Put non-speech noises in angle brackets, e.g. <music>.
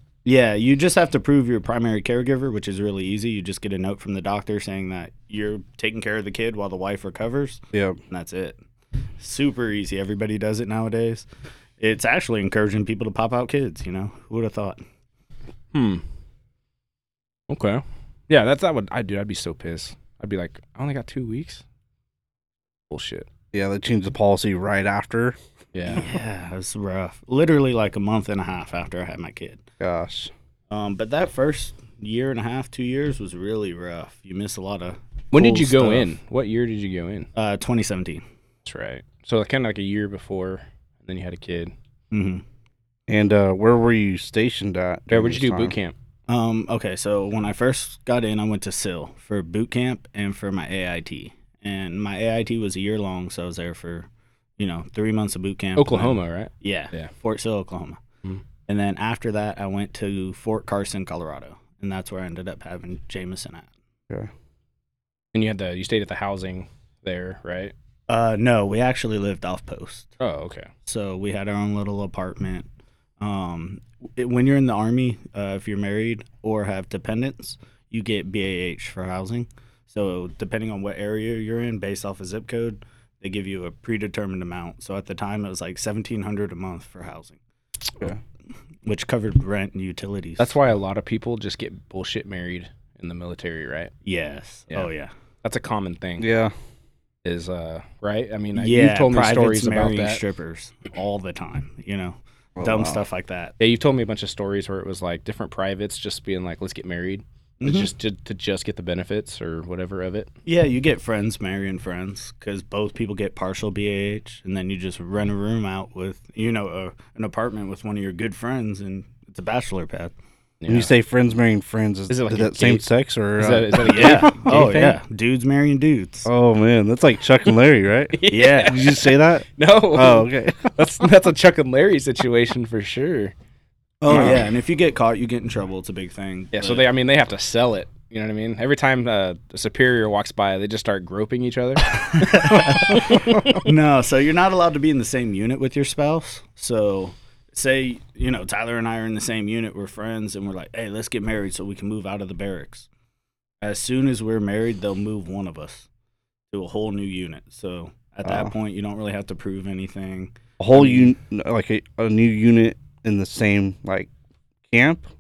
Yeah, you just have to prove you're a primary caregiver, which is really easy. You just get a note from the doctor saying that you're taking care of the kid while the wife recovers, Yeah. and that's it. Super easy. Everybody does it nowadays. It's actually encouraging people to pop out kids, you know? Who would have thought? Hmm. Okay. Yeah, that's that would I do. I'd be so pissed. I'd be like, I only got two weeks. Bullshit. Yeah, they changed the policy right after. Yeah. Yeah, it was rough. Literally like a month and a half after I had my kid. Gosh. Um, but that first year and a half, two years was really rough. You miss a lot of. When did cool you go stuff. in? What year did you go in? Uh, 2017. That's right. So kind of like a year before, and then you had a kid. hmm And uh, where were you stationed at? Yeah, during where'd you this do boot time? camp? Um, okay, so when I first got in, I went to SIL for boot camp and for my AIT. And my AIT was a year long, so I was there for, you know, three months of boot camp. Oklahoma, right? Yeah, Yeah. Fort Sill, Oklahoma. Mhm. And then after that, I went to Fort Carson, Colorado. And that's where I ended up having Jameson at. And you had the you stayed at the housing there, right? Uh, no, we actually lived off post. Oh, okay. So we had our own little apartment. Um, it- when you're in the army, uh, if you're married or have dependents, you get BAH for housing. So depending on what area you're in, based off a zip code, they give you a predetermined amount. So at the time, it was like seventeen hundred a month for housing, Yeah. which covered rent and utilities. That's why a lot of people just get bullshit married in the military, right? yes. Yeah. Oh yeah. That's a common thing. Yeah. Is uh right? I mean, I- yeah. you've told me privates stories about marrying that. strippers all the time. You know, Oh, dumb wow. stuff like that. Yeah, you've told me a bunch of stories where it was like different privates just being like, "Let's get married," to Mhm. just to, to just get the benefits or whatever of it. Yeah, you get friends marrying friends because both people get partial BAH, and then you just rent a room out with, you know, a, an apartment with one of your good friends, and it's a bachelor pad. When you Yeah. say friends marrying friends, is, Is it like is a that same gay- sex or? is uh, that, is <laughs> that a gay- <laughs> gay oh thing? yeah, dudes marrying dudes. <laughs> oh man, that's like Chuck and <laughs> Larry, right? Yeah, Did you say that? No. Oh, okay. <laughs> that's <laughs> that's a Chuck and Larry situation for sure. <laughs> oh Wow. yeah, and if you get caught, you get in trouble. It's a big thing. Yeah. So but- they, I mean, they have to sell it. You know what I mean? Every time uh, a superior walks by, they just start groping each <laughs> other. no, so you're not allowed to be in the same unit with your spouse. So say, you know, Tyler and I are in the same unit, we're friends and we're like, "Hey, let's get married so we can move out of the barracks." As soon as we're married, they'll move one of us to a whole new unit. So at that Wow. point, you don't really have to prove anything. A whole un- like a, a new unit in the same like camp,